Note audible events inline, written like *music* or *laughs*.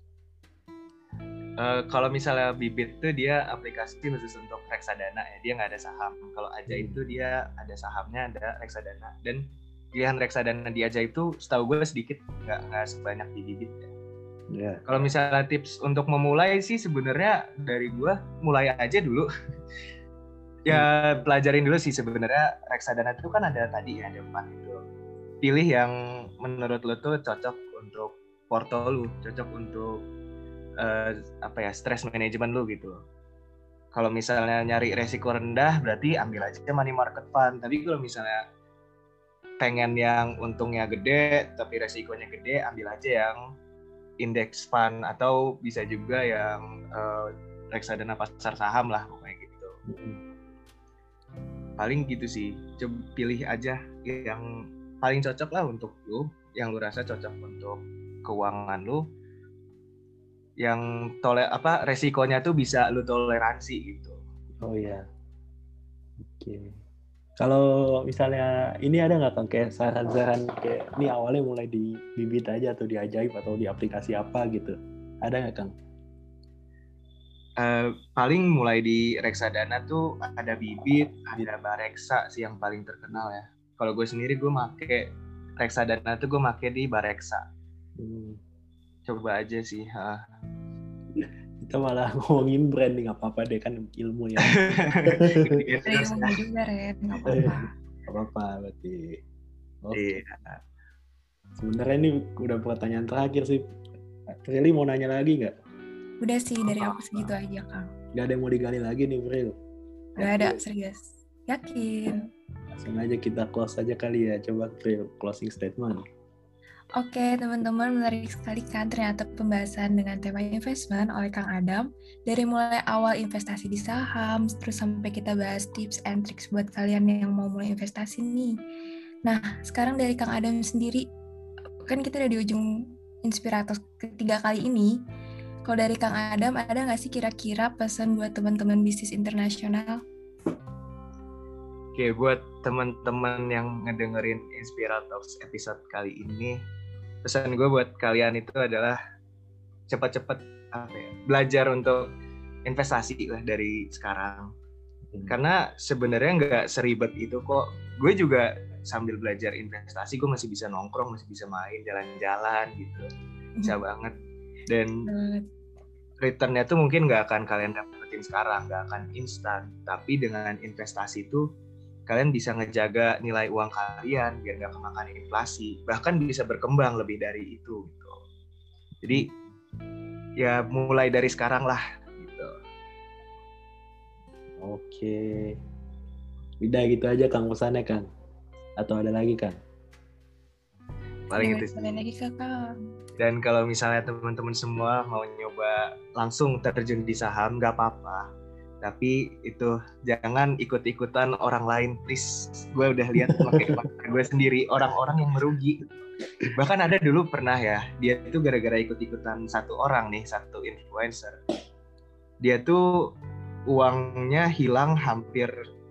Eh, kalau misalnya bibit tuh dia aplikasi khusus untuk reksadana ya dia nggak ada saham kalau ajaib Hmm. tuh dia ada sahamnya ada reksadana dan pilihan reksadana di ajaib itu setahu gue sedikit nggak nggak sebanyak di bibit ya. Ya. Kalau misalnya tips untuk memulai sih sebenarnya dari gue mulai aja dulu. *laughs* ya pelajarin dulu sih sebenarnya reksadana itu kan ada tadi ya ada empat itu. Pilih yang menurut lo tuh cocok untuk porto lu, cocok untuk uh, apa ya stress management lu gitu. Kalau misalnya nyari resiko rendah berarti ambil aja money market fund. Tapi kalau misalnya pengen yang untungnya gede tapi resikonya gede, ambil aja yang index fund atau bisa juga yang uh, reksadana pasar saham lah pokoknya gitu. Paling gitu sih. Coba pilih aja yang paling cocok lah untuk lu, yang lu rasa cocok untuk keuangan lu yang tole apa resikonya tuh bisa lu toleransi gitu. Oh iya. Oke. Okay. Kalau misalnya ini ada nggak kang kayak saran-saran kayak ini awalnya mulai di bibit aja atau di ajaib atau di aplikasi apa gitu? Ada nggak kang? Uh, paling mulai di reksadana tuh ada bibit, ada bareksa sih yang paling terkenal ya. Kalau gue sendiri gue make reksadana tuh gue make di bareksa. Hmm. Coba aja sih. Ha kita malah *laughs* ngomongin branding apa apa deh kan ilmu ya. Ilmu juga Ren. Nggak apa-apa. apa-apa berarti. Oke. Okay. iya. sebenarnya ini udah pertanyaan terakhir sih. Prilly mau nanya lagi nggak? Udah sih dari aku segitu aja kang Gak ada yang mau digali lagi nih Pril Gak ada serius. Yakin. Langsung aja kita close aja kali ya. Coba Pril closing statement Oke, teman-teman menarik sekali kan ternyata pembahasan dengan tema investment oleh Kang Adam. Dari mulai awal investasi di saham, terus sampai kita bahas tips and tricks buat kalian yang mau mulai investasi nih. Nah, sekarang dari Kang Adam sendiri, kan kita udah di ujung inspirator ketiga kali ini. Kalau dari Kang Adam, ada nggak sih kira-kira pesan buat teman-teman bisnis internasional? Oke, buat teman-teman yang ngedengerin Inspirator episode kali ini, pesan gue buat kalian itu adalah cepat-cepat apa ya belajar untuk investasi lah dari sekarang. Hmm. karena sebenarnya nggak seribet itu kok. Gue juga sambil belajar investasi gue masih bisa nongkrong masih bisa main jalan-jalan gitu. Bisa hmm. banget. Dan returnnya tuh mungkin nggak akan kalian dapetin sekarang nggak akan instan. Tapi dengan investasi itu kalian bisa ngejaga nilai uang kalian biar nggak kemakan inflasi. Bahkan bisa berkembang lebih dari itu gitu. Jadi ya mulai dari sekarang lah gitu. Oke. Udah gitu aja kang pesannya kan atau ada lagi kan paling itu lagi kakak dan kalau misalnya teman-teman semua mau nyoba langsung terjun di saham nggak apa-apa tapi itu jangan ikut-ikutan orang lain please. Gue udah lihat pakai *laughs* gue sendiri orang-orang yang merugi. Bahkan ada dulu pernah ya dia itu gara-gara ikut-ikutan satu orang nih satu influencer. Dia tuh uangnya hilang hampir